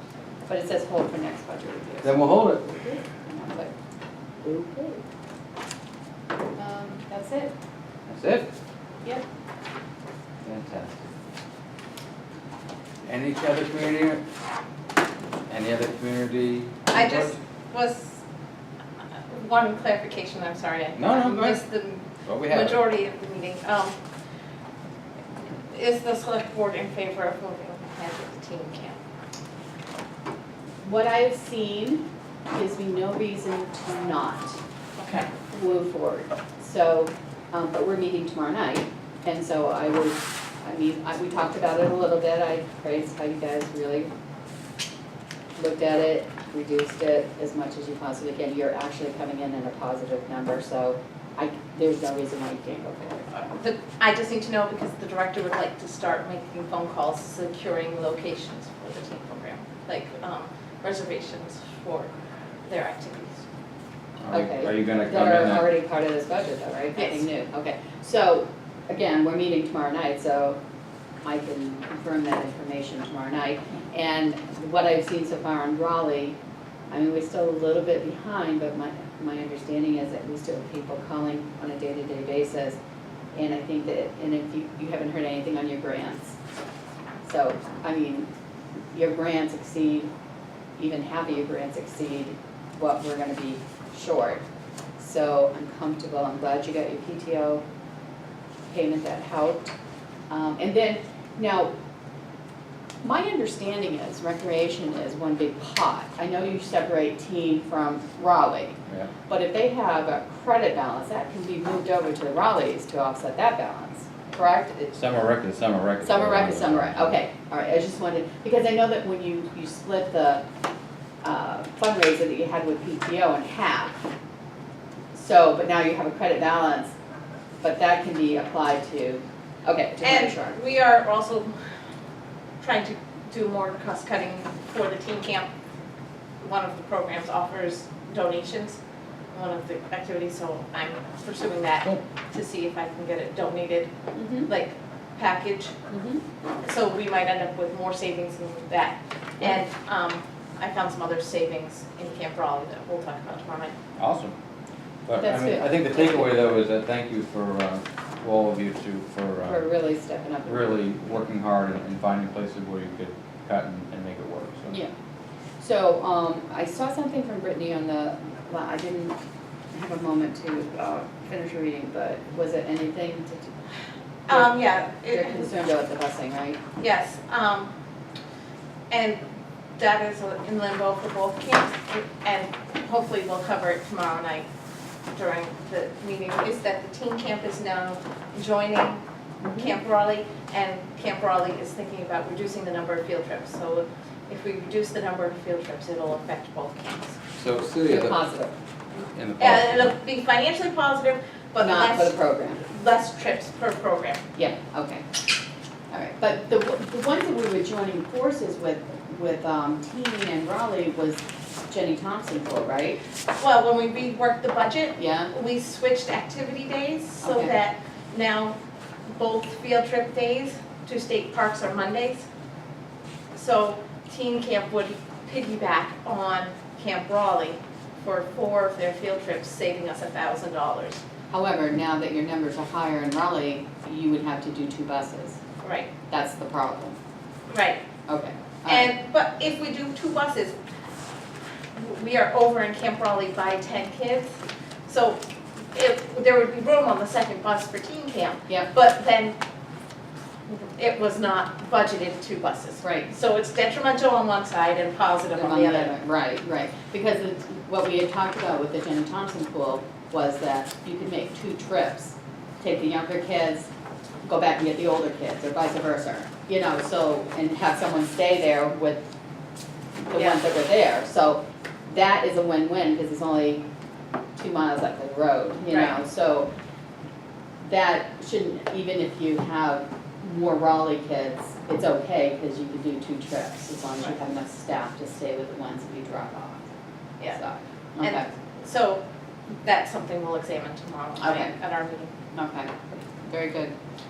But it says hold for next budget review. Then we'll hold it. And I was like, Okay. um, that's it, That's it. yep. Fantastic. Any other community, any other community? I reports? just was, one clarification, I'm sorry. I No, no, go ahead. Missed the What we have, majority of the meeting. Um, Is the select board in favor of moving ahead with the teen camp? What I have seen gives me no reason to not Okay. move forward. So, um, but we're meeting tomorrow night, and so I would, I mean, I, we talked about it a little bit, I praised how you guys really looked at it, reduced it as much as you possibly can, you're actually coming in at a positive number, so I, there's no reason why you can't go forward. The- I just need to know because the director would like to start making phone calls, securing locations for the teen program, like um, reservations for their activities. are you- okay, are you gonna come in That are at, already part of this budget though, right? Yes. Nothing new, okay. So, again, we're meeting tomorrow night, so I can confirm that information tomorrow night. And what I've seen so far in Raleigh, I mean, we're still a little bit behind, but my, my understanding is that we still have people calling on a day-to-day basis. And I think that, and if you, you haven't heard anything on your grants. So, I mean, your grants exceed, even half of your grants exceed what we're gonna be short. So I'm comfortable, I'm glad you got your PTO payment that helped. Um, and then, now, my understanding is recreation is one big pot. I know you separate teen from Raleigh, yeah, but if they have a credit balance, that can be moved over to the Raleighs to offset that balance, correct? It- summer rec is summer rec. Summer rec is summer rec, okay, all right, I just wanted, because I know that when you, you split the uh, fundraiser that you had with PTO in half, so, but now you have a credit balance, but that can be applied to, okay, to Grand Shark. And we are also trying to do more cost cutting for the teen camp. One of the programs offers donations, one of the activities, so I'm pursuing that Cool. to see if I can get it donated, Mhm, like package. mhm. So we might end up with more savings than that. And um, I found some other savings in Camp Raleigh that we'll talk about tomorrow night. Awesome. But I That's mean, good. I think the takeaway though is that thank you for, uh, to all of you two for, For uh, really stepping up. and- really working hard and- and finding places where you could cut and, and make it work, so. Yeah. So, um, I saw something from Brittany on the, well, I didn't have a moment to, uh, finish reading, but was it anything to, Um, yeah. it- they're concerned about the busing, right? Yes, um, and that is in limbo for both camps, and hopefully we'll cover it tomorrow night during the meeting, is that the teen camp is now joining Mm-hmm. Camp Raleigh, and Camp Raleigh is thinking about reducing the number of field trips, so if we reduce the number of field trips, it'll affect both camps. So Celia, You're the, positive, in the. And it'll be financially positive, but not for the less, program. less trips per program. Yeah, okay. All right, but the, w- the ones that we were joining forces with, with, um, Teen and Raleigh was Jenny Thompson for, right? Well, when we reworked the budget, Yeah? We switched activity days so Okay. that now both field trip days to state parks are Mondays. So teen camp would piggyback on Camp Raleigh for four of their field trips, saving us a thousand dollars. However, now that your numbers are higher in Raleigh, you would have to do two buses. Right, That's the problem. right. Okay. all right. And, but if we do two buses, we are over in Camp Raleigh by ten kids. So if, there would be room on the second bus for teen camp, Yep, But then it was not budgeted two buses. right. So it's detrimental on one side and positive on the other. Right, right, because it's, what we had talked about with the Jenny Thompson pool was that you could make two trips, take the younger kids, go back and get the older kids, or vice versa, you know, so, and have someone stay there with the Yeah. ones that were there, so that is a win-win, because it's only two miles up the road, you know, Right. so that shouldn't, even if you have more Raleigh kids, it's okay, because you can do two trips, as long as you have enough staff to stay with the ones that you drop off. Yeah. So, And- Okay, So that's something we'll examine tomorrow Okay. night at our meeting. okay, very good.